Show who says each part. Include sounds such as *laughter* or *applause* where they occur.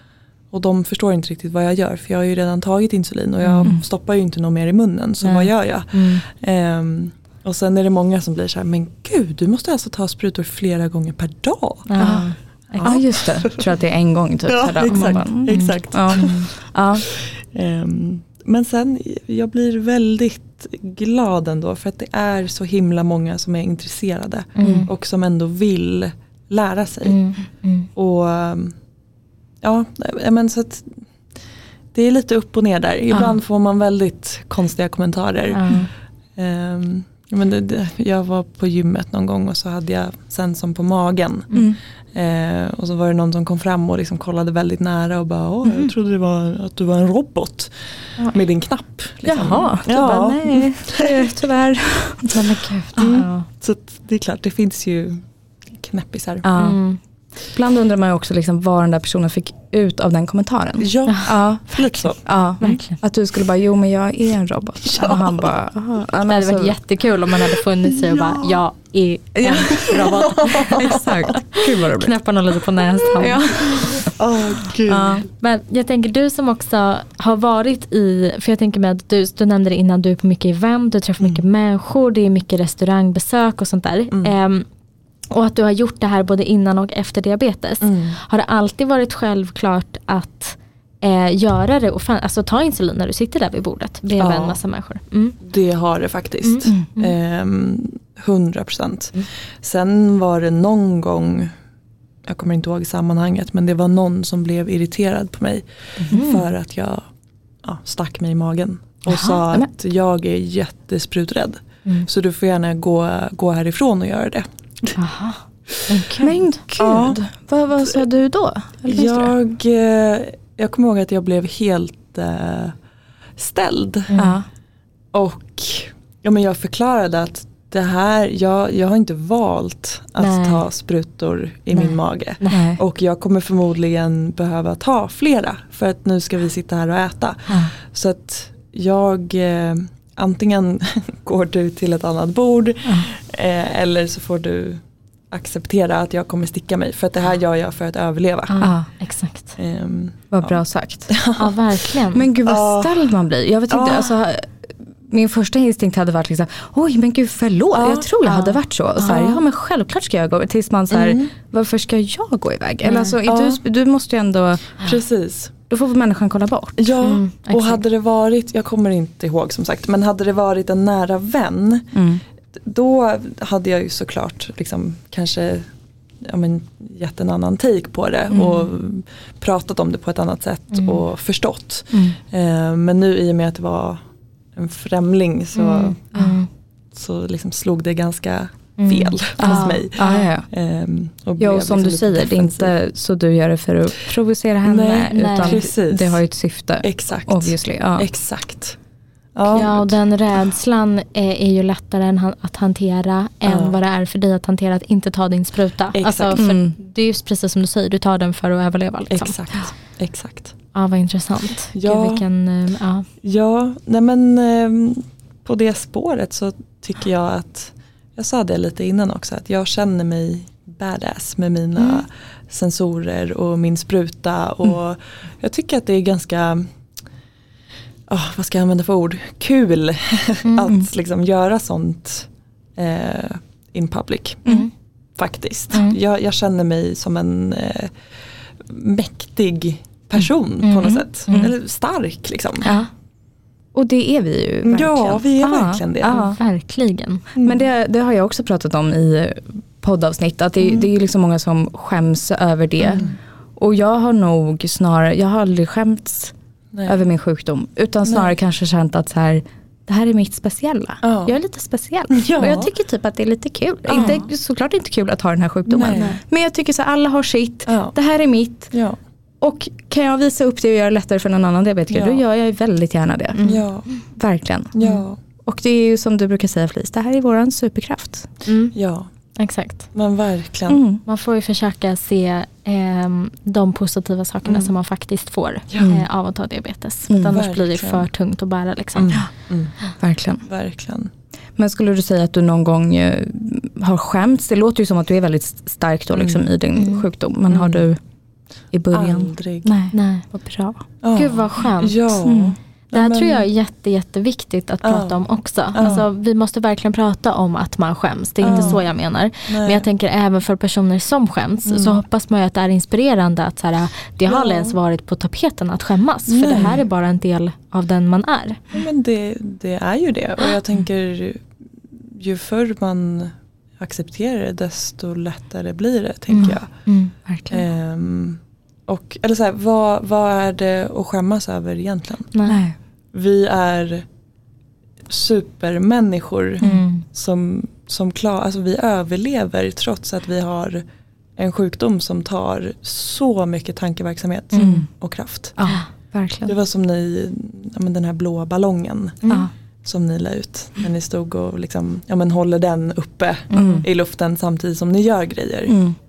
Speaker 1: Och de förstår inte riktigt vad jag gör för jag har ju redan tagit insulin och jag
Speaker 2: Mm.
Speaker 1: stoppar ju inte något mer i munnen så vad gör jag? Ehm, och sen är det många som blir så här, men gud du måste alltså ta sprutor flera gånger per dag.
Speaker 3: Ja.
Speaker 2: Ja just det, jag tror att det är en gång typ.
Speaker 1: Ja,
Speaker 2: per dag. Man
Speaker 1: exakt,
Speaker 2: bara, mm.
Speaker 1: exakt.
Speaker 2: Ja. Ja.
Speaker 1: Ehm, Men sen, jag blir väldigt glad ändå för att det är så himla många som är intresserade
Speaker 3: Mm.
Speaker 1: och som ändå vill lära sig.
Speaker 3: Mm. Mm.
Speaker 1: Och ehm, ja, eh, men så att det är lite upp och ner där. Ibland får man väldigt konstiga kommentarer.
Speaker 3: Ja.
Speaker 1: Ehm, men det, det, jag var på gymmet någon gång och så hade jag sensorn på magen.
Speaker 2: Mm.
Speaker 1: Eh, och så var det någon som kom fram och liksom kollade väldigt nära och bara, Åh, jag trodde det var, att du var en robot med din knapp. Liksom.
Speaker 2: Jaha, du
Speaker 1: Ja.
Speaker 2: bara, nej tyvärr.
Speaker 3: Men gud. Mm. Ja.
Speaker 1: Så att det är klart, det finns ju knäppisar.
Speaker 2: Ja.
Speaker 3: Mm.
Speaker 2: Ibland undrar man ju också liksom vad den där personen fick ut av den kommentaren.
Speaker 1: Ja,
Speaker 2: Ja,
Speaker 1: lite så.
Speaker 2: ja.
Speaker 3: Verkligen.
Speaker 2: Att du skulle bara, jo men jag är en robot. Och han bara, "Jaha." ja, men
Speaker 3: Det hade varit
Speaker 2: alltså-
Speaker 3: jättekul om man hade funnits i och bara, jag är en robot.
Speaker 2: Exakt, gud vad *laughs* roligt.
Speaker 3: Knäpparna lite på näsan.
Speaker 1: Åh gud.
Speaker 2: Ja.
Speaker 3: Men jag tänker du som också har varit i, för jag tänker med att du, du nämnde det innan, du är på mycket event, du träffar mycket människor, det är mycket restaurangbesök och sånt där. Ehm, och att du har
Speaker 1: Mm.
Speaker 3: gjort det här både innan och efter diabetes. Har det alltid varit självklart att eh, göra det, och fan, alltså ta insulin när du sitter där vid bordet bredvid
Speaker 1: Ja.
Speaker 3: en massa människor. Mm.
Speaker 1: Det har det faktiskt.
Speaker 3: Mm, mm,
Speaker 1: Ehm, 100 procent.
Speaker 3: Mm.
Speaker 1: Sen var det någon gång, jag kommer inte ihåg sammanhanget, men det var någon som blev irriterad på mig för att jag ja, stack mig i magen och
Speaker 3: Mm. Jaha,
Speaker 1: sa
Speaker 2: nämen.
Speaker 1: att jag är jättespruträdd.
Speaker 3: Mm.
Speaker 1: Så du får gärna gå, gå härifrån och göra det.
Speaker 3: Aha. Men gud.
Speaker 2: Men gud,
Speaker 1: Ja.
Speaker 2: vad, vad sa du då? Eller minns du det?
Speaker 1: Jag, eh, jag kommer ihåg att jag blev helt eh, ställd.
Speaker 3: Mm.
Speaker 2: Ja.
Speaker 1: Och ja, men jag förklarade att det här, jag, jag har inte valt att
Speaker 3: Nej.
Speaker 1: ta sprutor i
Speaker 3: Nej.
Speaker 1: min mage.
Speaker 2: Nej.
Speaker 1: Och jag kommer förmodligen behöva ta flera för att nu ska vi sitta här och äta.
Speaker 3: Ja.
Speaker 1: Så att jag, eh, antingen *laughs* går du till ett annat bord eh, eller så får du acceptera att jag kommer sticka mig för att det här gör jag för att överleva.
Speaker 3: Ja,
Speaker 2: Ja.
Speaker 3: exakt.
Speaker 1: Ehm,
Speaker 2: Vad bra sagt.
Speaker 3: Ja, verkligen.
Speaker 2: Men gud
Speaker 1: Ja.
Speaker 2: vad ställd man blir. Jag vet inte,
Speaker 1: Ja.
Speaker 2: alltså, min första instinkt hade varit liksom, oj men gud förlåt,
Speaker 1: Ja.
Speaker 2: jag tror jag hade varit så. Och så här,
Speaker 1: Ja.
Speaker 2: ja men självklart ska jag gå, tills man så här,
Speaker 1: Mm.
Speaker 2: varför ska jag gå iväg?
Speaker 3: Mm.
Speaker 2: Eller alltså, är
Speaker 1: Ja.
Speaker 2: du, du måste ju ändå,
Speaker 1: Precis.
Speaker 2: då får väl människan kolla bort.
Speaker 1: Ja,
Speaker 3: Mm,
Speaker 1: och
Speaker 3: exakt.
Speaker 1: hade det varit, jag kommer inte ihåg som sagt, men hade det varit en nära vän
Speaker 2: Mm.
Speaker 1: då hade jag ju såklart liksom, kanske ja, men, gett en annan take på det
Speaker 2: Mm.
Speaker 1: och pratat om det på ett annat sätt och förstått. Eh, men nu i och med att det var en främling så,
Speaker 3: Mm.
Speaker 1: så liksom slog det ganska
Speaker 3: Mm.
Speaker 1: fel hos mig.
Speaker 2: Ja, ja, ja.
Speaker 1: Ehm, och
Speaker 2: Ja
Speaker 1: blev
Speaker 2: och som
Speaker 1: liksom
Speaker 2: du
Speaker 1: lite
Speaker 2: säger, det är
Speaker 1: defensiv.
Speaker 2: inte så du gör det för att provocera henne
Speaker 1: Nej,
Speaker 3: nej.
Speaker 2: utan
Speaker 1: Precis.
Speaker 2: det har ju ett syfte.
Speaker 1: Exakt.
Speaker 2: Obviously. Ja.
Speaker 1: Exakt. Ja.
Speaker 3: Ja, och den rädslan är, är ju lättare än han, att hantera
Speaker 1: Ja.
Speaker 3: än vad det är för dig att hantera att inte ta din spruta.
Speaker 1: Exakt.
Speaker 3: Alltså, för
Speaker 2: Mm.
Speaker 3: Det är ju precis som du säger, du tar den för att överleva. Liksom.
Speaker 1: Exakt. Exakt.
Speaker 3: Ja, vad intressant.
Speaker 1: Ja.
Speaker 3: Gud, vilken, eh,
Speaker 1: *laughs*
Speaker 3: ja.
Speaker 1: Ja, nej men ehm, på det spåret så tycker jag att, jag sa det lite innan också, att jag känner mig badass med mina
Speaker 2: Mm.
Speaker 1: sensorer och min spruta och jag tycker att det är ganska, ah, vad ska jag använda för ord, kul
Speaker 3: Mm.
Speaker 2: Mm.
Speaker 1: att liksom göra sånt eh, in public
Speaker 3: Mm.
Speaker 1: faktiskt.
Speaker 3: Mm.
Speaker 1: Jag, jag känner mig som en eh, mäktig person på
Speaker 2: Mm.
Speaker 1: något sätt, eller stark liksom.
Speaker 3: Ja.
Speaker 2: Och det är vi ju verkligen.
Speaker 1: Ja, vi är verkligen det.
Speaker 2: ja.
Speaker 3: Verkligen.
Speaker 2: Men det, det har jag också pratat om i poddavsnitt, att
Speaker 1: Mm.
Speaker 2: det, det är ju liksom många som skäms över det. Och jag har nog snarare, jag har aldrig skämts
Speaker 1: Nej.
Speaker 2: över min sjukdom, utan snarare kanske känt att så här, det här är mitt speciella.
Speaker 1: Ja.
Speaker 2: Jag är lite speciell.
Speaker 1: *laughs* Ja.
Speaker 2: Och jag tycker typ att det är lite kul. Inte, såklart inte kul att ha den här sjukdomen.
Speaker 1: Nej. Nej.
Speaker 2: Men jag tycker så här, alla har sitt,
Speaker 1: Ja.
Speaker 2: det här är mitt.
Speaker 1: Ja.
Speaker 2: Och kan jag visa upp det och göra det lättare för någon annan diabetiker,
Speaker 1: Ja. Mm.
Speaker 2: då gör jag ju väldigt gärna det.
Speaker 1: Ja.
Speaker 2: Mm. Verkligen.
Speaker 1: Ja.
Speaker 2: Och det är ju som du brukar säga Felice, det här är våran superkraft.
Speaker 3: Mm.
Speaker 1: ja,
Speaker 3: Exakt.
Speaker 1: men verkligen.
Speaker 2: Mm.
Speaker 3: Man får ju försöka se ehm, de positiva
Speaker 1: Mm.
Speaker 3: sakerna som man faktiskt får eh, av att ta diabetes.
Speaker 2: Mm,
Speaker 3: För annars blir det
Speaker 1: verkligen.
Speaker 3: för tungt att bära. Liksom.
Speaker 1: Mm. Mm.
Speaker 2: Verkligen.
Speaker 1: Verkligen.
Speaker 2: Men skulle du säga att du någon gång eh, har skämts? Det låter ju som att du är väldigt stark då liksom, i din sjukdom. Men har du i början?
Speaker 1: Aldrig.
Speaker 2: Mm. Nej.
Speaker 3: Nej.
Speaker 2: Vad bra.
Speaker 1: Ja.
Speaker 3: Gud vad skönt.
Speaker 1: Ja.
Speaker 2: Mm.
Speaker 3: Det här
Speaker 1: Men-
Speaker 3: tror jag är jätte, jätteviktigt att
Speaker 1: Ja.
Speaker 3: prata om också. Alltså, vi måste verkligen prata om att man skäms. Det är inte
Speaker 1: Ja.
Speaker 3: så jag menar.
Speaker 1: Nej. Mm.
Speaker 3: Men jag tänker även för personer som skäms så hoppas man ju att det är inspirerande att så här, det har
Speaker 1: Ja.
Speaker 3: aldrig ens varit på tapeten att skämmas. För
Speaker 1: Nej.
Speaker 3: det här är bara en del av den man är.
Speaker 1: Ja, Men det, det är ju det.
Speaker 2: Mm.
Speaker 1: Och jag tänker ju förr man accepterar det desto lättare blir det tänker jag.
Speaker 2: Mm.
Speaker 3: Mm.
Speaker 2: Verkligen.
Speaker 1: Ehm, och, eller så här, vad, vad är det att skämmas över egentligen?
Speaker 3: Nej.
Speaker 2: Nej.
Speaker 1: Vi är supermänniskor
Speaker 3: Mm.
Speaker 1: som, som klar, alltså vi överlever trots att vi har en sjukdom som tar så mycket tankeverksamhet och kraft.
Speaker 2: Mm. Ja,
Speaker 1: Det
Speaker 2: verkligen.
Speaker 1: var som ni, ja, men den här blåa ballongen
Speaker 2: Ja.
Speaker 1: som ni la ut. När ni stod och liksom, ja, men håller den uppe
Speaker 2: Mm.
Speaker 1: i luften samtidigt som ni gör grejer.
Speaker 2: Mm.